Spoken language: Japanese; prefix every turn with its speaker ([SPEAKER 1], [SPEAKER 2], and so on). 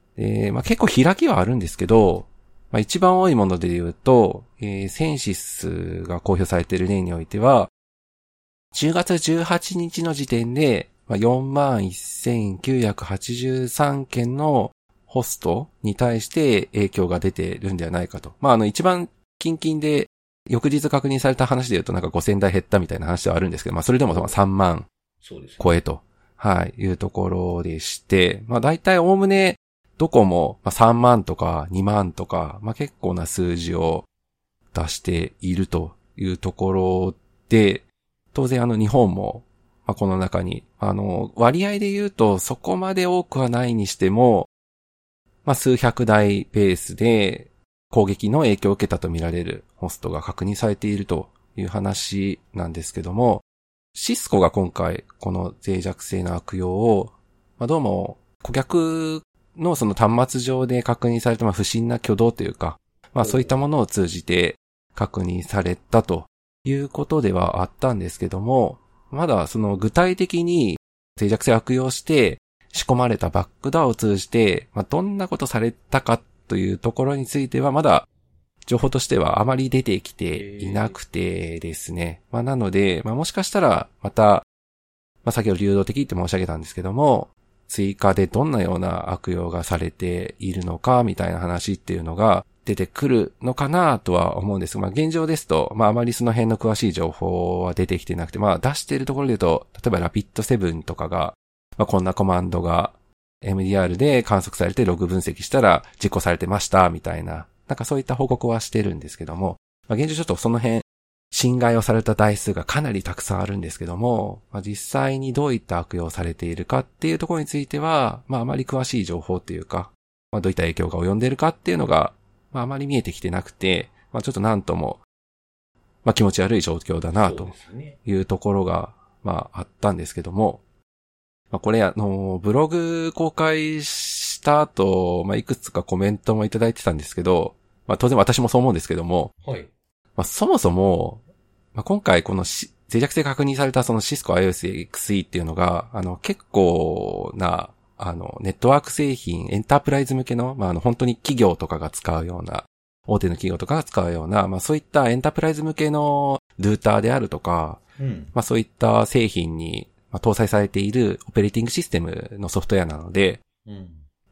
[SPEAKER 1] で、まあ、結構開きはあるんですけど、まあ、一番多いもので言うと、えーセンシスが公表されている年においては、10月18日の時点で、まあ、41,983件のホストに対して影響が出てるんではないかと。まあ、あの、一番近々で、翌日確認された話で言うとなんか5000台減ったみたいな話ではあるんですけど、まあ、それでもまあ3万
[SPEAKER 2] そうですね。
[SPEAKER 1] 超えと、はい、いうところでして、まあ大体おおむね、どこもまあ3万とか2万とか、まあ結構な数字を出しているというところで、当然あの日本も、まあこの中に、あの、割合で言うとそこまで多くはないにしても、まあ数百台ベースで攻撃の影響を受けたとみられるホストが確認されているという話なんですけども、シスコが今回、この脆弱性の悪用を、まあ、どうも、顧客のその端末上で確認されたまあ不審な挙動というか、まあそういったものを通じて確認されたということではあったんですけども、まだその具体的に脆弱性を悪用して仕込まれたバックダウを通じて、まあどんなことされたかというところについてはまだ情報としてはあまり出てきていなくてですね。まあなので、まあもしかしたらまた、まあ先ほど流動的って申し上げたんですけども、追加でどんなような悪用がされているのか、みたいな話っていうのが出てくるのかなとは思うんですが、まあ現状ですと、まああまりその辺の詳しい情報は出てきてなくて、まあ出しているところで言うと、例えばラピッドセブンとかが、まあこんなコマンドが MDR で観測されてログ分析したら実行されてました、みたいな、なんかそういった報告はしてるんですけども、まあ現状ちょっとその辺、侵害をされた台数がかなりたくさんあるんですけども、まあ、実際にどういった悪用されているかっていうところについては、まあ、あまり詳しい情報っていうか、まあ、どういった影響が及んでいるかっていうのが、まあ、あまり見えてきてなくて、まあ、ちょっとなんとも、まあ、気持ち悪い状況だな
[SPEAKER 2] そう
[SPEAKER 1] と
[SPEAKER 2] ですね。
[SPEAKER 1] いうところが、まあ、あったんですけども、ままあ、これ、あの、ブログ公開した後、まあ、いくつかコメントもいただいてたんですけど、まあ、当然私もそう思うんですけども、
[SPEAKER 2] はい。
[SPEAKER 1] まあ、そもそも、まあ、今回このし脆弱性確認されたそのシスコ iOSXE っていうのが、あの、結構な、あの、ネットワーク製品、エンタープライズ向けの、まあ、あの、本当に企業とかが使うような、大手の企業とかが使うような、まあ、そういったエンタープライズ向けのルーターであるとか、
[SPEAKER 2] うん。
[SPEAKER 1] まあ、そういった製品に、まあ、搭載されているオペレーティングシステムのソフトウェアなので、
[SPEAKER 2] うん。